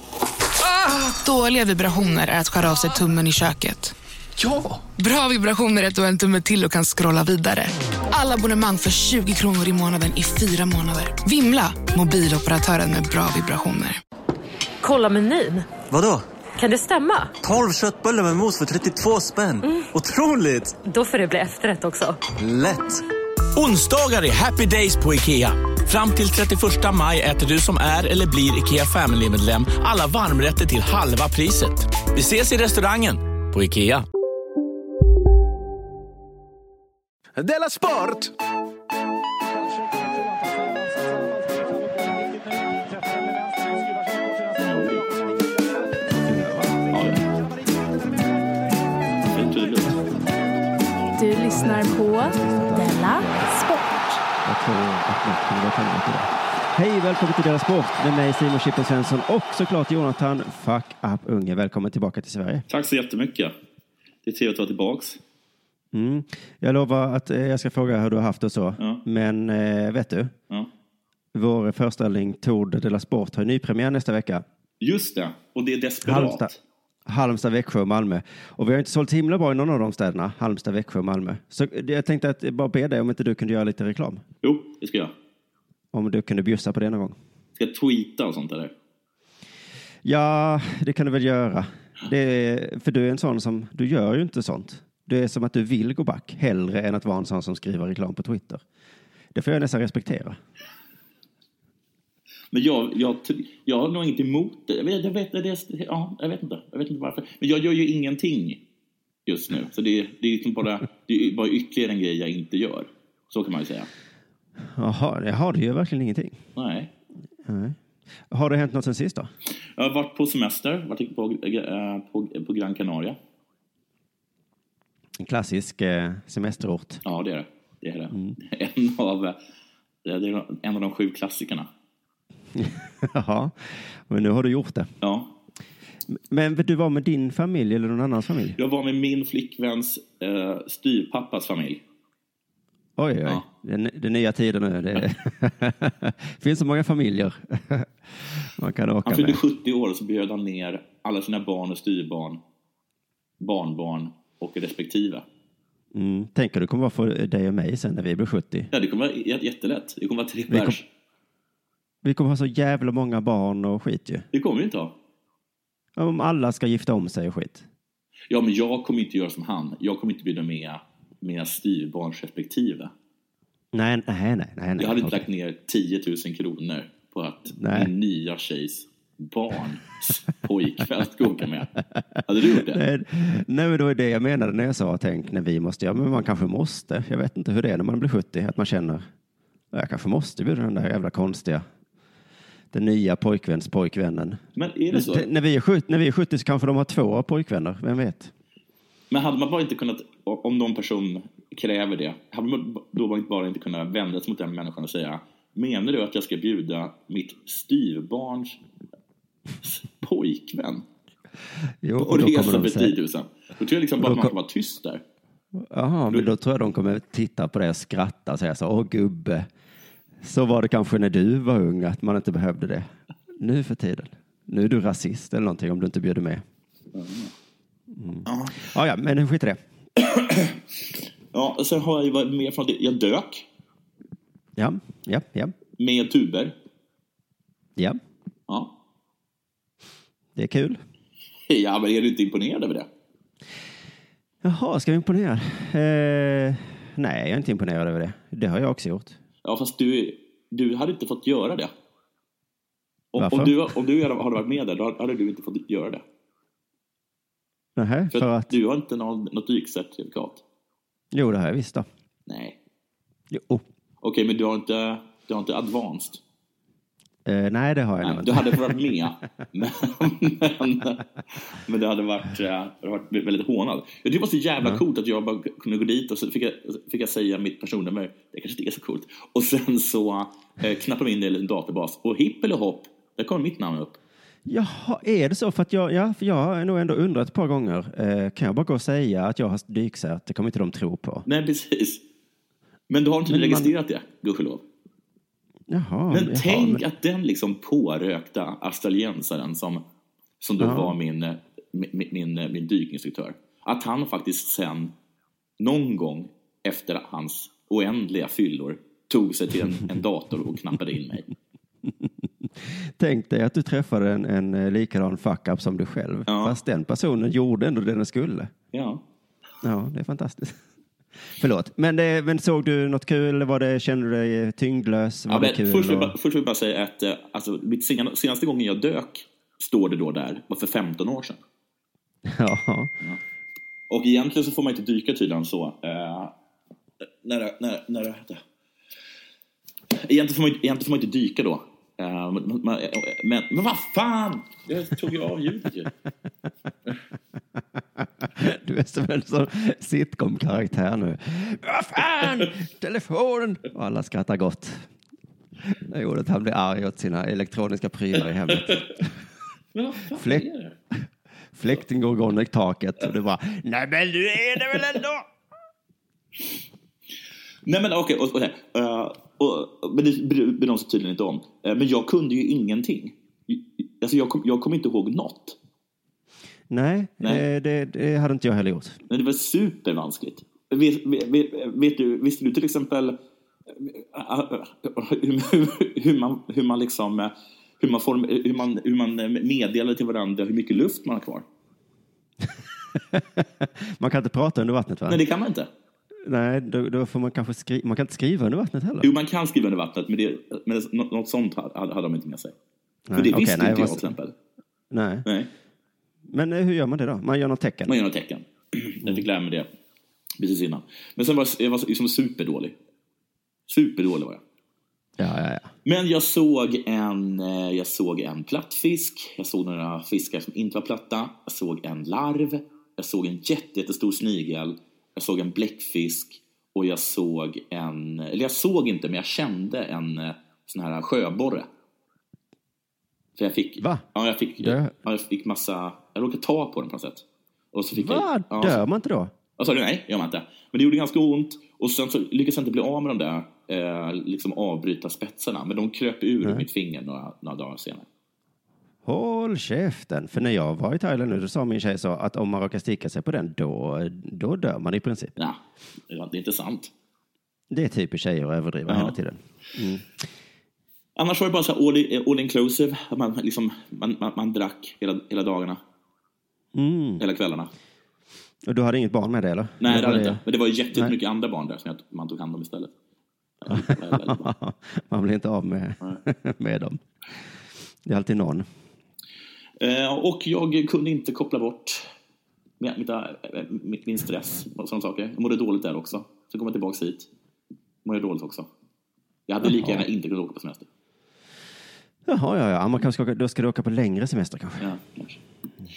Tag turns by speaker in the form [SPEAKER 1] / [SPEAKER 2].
[SPEAKER 1] Ah!
[SPEAKER 2] Dåliga vibrationer är att skära av sig tummen i köket.
[SPEAKER 3] Ja!
[SPEAKER 2] Bra vibrationer är du har en tumme till och kan scrolla vidare. Alla abonnemang för 20 kronor i månaden i fyra månader. Vimla! Mobiloperatören med bra vibrationer.
[SPEAKER 4] Kolla menyn.
[SPEAKER 5] Vadå?
[SPEAKER 4] Kan det stämma?
[SPEAKER 5] 12 köttbullar med mos för 32 spänn. Otroligt!
[SPEAKER 4] Då får det bli efterrätt också.
[SPEAKER 5] Lätt!
[SPEAKER 3] Onsdagar är happy days på IKEA. Fram till 31 maj äter du som är eller blir IKEA Family-medlem alla varmrätter till halva priset. Vi ses i restaurangen på IKEA. Della Sport!
[SPEAKER 6] Du lyssnar på Della Sport.
[SPEAKER 7] Jag tror att något kommer hända idag. Hej, välkommen till Della Sport med mig Simon Chippen Svensson och såklart Jonathan Fuck Up Unge. Välkommen tillbaka till Sverige.
[SPEAKER 8] Tack så jättemycket. Det är trevligt att vara tillbaks.
[SPEAKER 7] Mm. Jag lovar att eh, jag ska fråga hur du har haft det och så.
[SPEAKER 8] Ja.
[SPEAKER 7] Men eh, vet du?
[SPEAKER 8] Ja.
[SPEAKER 7] Vår föreställning Tour de Della Sport har ny premiär nästa vecka.
[SPEAKER 8] Just det, och det är desperat.
[SPEAKER 7] Halmstad. Halmstad, Växjö och Malmö. Och vi har inte sålt så himla bra i någon av de städerna. Halmstad, Växjö och Malmö. Så jag tänkte att bara be dig om inte du kunde göra lite reklam.
[SPEAKER 8] Jo, det ska jag.
[SPEAKER 7] Om du kunde bjussa på det någon gång.
[SPEAKER 8] Ska jag tweeta och sånt eller?
[SPEAKER 7] Ja, det kan du väl göra. Är, för du är en sån som, du gör ju inte sånt. Det är som att du vill gå back hellre än att vara en sån som skriver reklam på Twitter. Det får jag nästan respektera.
[SPEAKER 8] Men jag, jag, jag har nog inte emot det. Jag vet, jag vet, det ja, jag vet inte. Jag vet inte varför. Men jag gör ju ingenting just nu. Så det, det är liksom bara, det är bara ytterligare en grej jag inte gör. Så kan man ju säga.
[SPEAKER 7] Jaha, jaha, det gör verkligen ingenting.
[SPEAKER 8] Nej.
[SPEAKER 7] Nej. Har det hänt något sen sist då?
[SPEAKER 8] Jag har varit på semester, varit på, eh, på, på Gran Canaria.
[SPEAKER 7] En klassisk eh, semesterort.
[SPEAKER 8] Ja, det är det. det, är det. En, av, eh, det är en av de sju klassikerna.
[SPEAKER 7] Jaha, men nu har du gjort det.
[SPEAKER 8] Ja.
[SPEAKER 7] Men du var med din familj eller någon annans familj?
[SPEAKER 8] Jag var med min flickväns eh, styrpappas familj.
[SPEAKER 7] Oj, oj,
[SPEAKER 8] Ja.
[SPEAKER 7] det, är- nya tider nu. Det finns så många familjer man kan åka
[SPEAKER 8] Han fyllde
[SPEAKER 7] med.
[SPEAKER 8] 70 år och så bjöd han ner alla sina barn och styrbarn, barnbarn och respektive.
[SPEAKER 7] Mm. Tänker du kommer vara för dig och mig sen när vi blir 70?
[SPEAKER 8] Ja, det kommer vara jättelätt. Det kommer vara tre
[SPEAKER 7] Vi kom-. Vi kommer ha så jävla många barn och skit ju.
[SPEAKER 8] Det kommer vi inte ha.
[SPEAKER 7] Om alla ska gifta om sig och skit.
[SPEAKER 8] Ja, men jag kommer inte göra som han. Jag kommer inte bjuda med mina styrbarns respektive.
[SPEAKER 7] Nej, nej, nej. nej.
[SPEAKER 8] Jag hade inte
[SPEAKER 7] Okej.
[SPEAKER 8] lagt ner 10 000 kronor på att
[SPEAKER 7] Nej.
[SPEAKER 8] min nya tjejs barns pojkvän ska åka med. Hade du gjort det?
[SPEAKER 7] Nej, nej, men det var det jag menade när jag sa tänk när vi måste, ja men man kanske måste. Jag vet inte hur det är när man blir 70, att man känner, ja, jag kanske måste bjuda den där jävla konstiga, den nya pojkväns pojkvännen.
[SPEAKER 8] Men är det så?
[SPEAKER 7] När vi, är 70, när vi är 70 så kanske de har två pojkvänner, vem vet?
[SPEAKER 8] Men hade man bara inte kunnat, om någon person kräver det, hade man då bara inte, bara inte kunnat vända sig mot den människan och säga Menar du att jag ska bjuda mitt styrbarns pojkvän
[SPEAKER 7] Jo,
[SPEAKER 8] och, resa 10 000? Då tror jag liksom bara att man kan vara tyst där.
[SPEAKER 7] Jaha, men då tror jag de kommer titta på det och skratta och säga så, åh gubbe, så var det kanske när du var ung att man inte behövde det. Nu för tiden. Nu är du rasist eller någonting om du inte bjuder med. Mm. Ja, ja, men skit i det.
[SPEAKER 8] Ja, sen har jag ju varit med från det. Jag dök
[SPEAKER 7] Ja, ja, ja,
[SPEAKER 8] med tuber.
[SPEAKER 7] ja,
[SPEAKER 8] Ja.
[SPEAKER 7] Det är kul.
[SPEAKER 8] ja, men är du inte imponerad över det?
[SPEAKER 7] Jaha, ska vi imponera? Eh, nej, jag är inte imponerad över det. Det har jag också gjort.
[SPEAKER 8] Ja, fast du, du hade inte fått göra det. Om,
[SPEAKER 7] Varför?
[SPEAKER 8] om, du, om du hade varit med där, då hade du inte fått göra det.
[SPEAKER 7] Nähä,
[SPEAKER 8] För,
[SPEAKER 7] för
[SPEAKER 8] att
[SPEAKER 7] att...
[SPEAKER 8] du har inte någon, något dykcertifikat.
[SPEAKER 7] Jo, det har jag visst då.
[SPEAKER 8] Nej.
[SPEAKER 7] Jo.
[SPEAKER 8] Okej, men du har inte, du har inte advanced.
[SPEAKER 7] Eh, nej, det har jag inte.
[SPEAKER 8] du hade vara med. Men, men, men det hade varit, eh, det hade varit väldigt hånad. Det var så jävla coolt att jag bara kunde gå dit och så fick jag, fick jag säga mitt personnummer. Det kanske inte är så coolt. Och sen så eh, knappade vi in det i en databas och hipp eller hopp, där kom mitt namn upp.
[SPEAKER 7] Jaha, är det så? För att jag, ja, för jag har nog ändå undrat ett par gånger. Eh, kan jag bara gå och säga att jag har dykcert? Det kommer inte de tro på.
[SPEAKER 8] Nej, precis. Men du har inte
[SPEAKER 7] Men man-
[SPEAKER 8] registrerat det, gudskelov.
[SPEAKER 7] Jaha,
[SPEAKER 8] Men tänk
[SPEAKER 7] men-
[SPEAKER 8] att den liksom pårökta australiensaren som, som då
[SPEAKER 7] Ja.
[SPEAKER 8] var min, min, min, min dykinstruktör, att han faktiskt sen någon gång efter hans oändliga fyllor tog sig till en, en dator och knappade in mig.
[SPEAKER 7] Tänk dig att du träffade en, en eh, likadan fuck-up som du själv.
[SPEAKER 8] Ja.
[SPEAKER 7] Fast den personen gjorde ändå det den skulle.
[SPEAKER 8] Ja.
[SPEAKER 7] Ja, det är fantastiskt. Förlåt, men, det, men såg du något kul? Var det, kände du dig tyngdlös? Var
[SPEAKER 8] Ja,
[SPEAKER 7] det kul?
[SPEAKER 8] först, vill jag först vill jag bara säga att eh, alltså, senaste gången jag dök, står det då där, var för 15 år sedan.
[SPEAKER 7] Ja.
[SPEAKER 8] Och egentligen så får man inte dyka tydligen så. Eh, när, när, när, det- egentligen, får man, egentligen får man inte dyka då. Men, man, men, men vad fan! Jag tog ju av ljudet ju.
[SPEAKER 7] Du är som en sån sitcom-karaktär nu. Vad fan! Telefonen! Och alla skrattar gott. Det gjorde att han blir arg åt sina elektroniska prylar i hemmet.
[SPEAKER 8] Men vad fan
[SPEAKER 7] Fläck-
[SPEAKER 8] är det?
[SPEAKER 7] Fläkten går igång i taket och det bara, nej men du är det väl ändå?
[SPEAKER 8] Nej men okej, eh, och, och, men det bryr de sig tydligen inte om. Eh, men jag kunde ju ingenting. Alltså jag, kom, jag kommer inte ihåg något.
[SPEAKER 7] Nej,
[SPEAKER 8] Nej.
[SPEAKER 7] eh, Det, det hade inte jag heller gjort.
[SPEAKER 8] Men det var supervanskligt. Vet, vet, vet du, visste du till exempel eh, hur, hur, man, hur man liksom eh, hur man, form, hur, man, hur man meddelar till varandra hur mycket luft man har kvar?
[SPEAKER 7] Man kan inte prata under vattnet va?
[SPEAKER 8] Nej, det kan man inte.
[SPEAKER 7] Nej, då, då får man kanske skriva. Man kan inte skriva under vattnet heller.
[SPEAKER 8] Jo, man kan skriva under vattnet, men, det, men nå- något sånt hade, hade de inte med sig. För
[SPEAKER 7] Nej,
[SPEAKER 8] det
[SPEAKER 7] okej,
[SPEAKER 8] visste
[SPEAKER 7] nej,
[SPEAKER 8] inte jag till exempel.
[SPEAKER 7] Nej.
[SPEAKER 8] Nej,
[SPEAKER 7] Men eh, hur gör man det då? Man gör något tecken?
[SPEAKER 8] man gör något tecken. Jag fick lära mig det precis innan. Men sen var jag, jag var liksom superdålig. Superdålig var jag.
[SPEAKER 7] Ja, ja, ja.
[SPEAKER 8] Men jag såg en, eh, jag såg en plattfisk, jag såg några fiskar som inte var platta, jag såg en larv, jag såg en jätte, jättestor snigel, jag såg en bläckfisk och jag såg en, eller jag såg inte men jag kände en eh, sån här sjöborre. Så jag fick,
[SPEAKER 7] Va?
[SPEAKER 8] Ja, jag fick,
[SPEAKER 7] Det-
[SPEAKER 8] ja, jag fick massa, jag råkade ta på den på något sätt. Och så fick
[SPEAKER 7] Va?
[SPEAKER 8] jag, ja,
[SPEAKER 7] Dör man inte då?
[SPEAKER 8] vad sa? Nej, gör man inte. Men det gjorde ganska ont. Och sen så lyckades jag inte bli av med de där eh, liksom avbryta spetsarna. Men de kröp ur
[SPEAKER 7] Nej.
[SPEAKER 8] mitt finger några, några dagar senare.
[SPEAKER 7] Håll käften. För när jag var i Thailand nu, då sa min tjej så att om man råkar sticka sig på den, då, då dör man i princip.
[SPEAKER 8] Ja, det är inte sant.
[SPEAKER 7] Det är typiskt tjejer att överdriva
[SPEAKER 8] Ja.
[SPEAKER 7] hela tiden.
[SPEAKER 8] Annars var det bara så här all, all inclusive. Man, liksom, man, man, man drack hela, hela dagarna.
[SPEAKER 7] Mm.
[SPEAKER 8] Hela kvällarna.
[SPEAKER 7] Och du hade inget barn med dig eller?
[SPEAKER 8] Nej, det hade jag inte. Men det var
[SPEAKER 7] Nej.
[SPEAKER 8] jättemycket andra barn där som man tog hand om istället.
[SPEAKER 7] Man blir inte av med, med dem. Det är alltid någon.
[SPEAKER 8] Eh, och jag kunde inte koppla bort min, mitt, äh, mitt, min stress och sådana saker. Jag mådde dåligt där också. Så kom jag tillbaka hit. Mådde jag dåligt också. Jag hade lika gärna inte kunnat åka på semester.
[SPEAKER 7] Jaha, ja, ja. Man kanske ska då ska du åka på längre semester kanske.
[SPEAKER 8] Ja.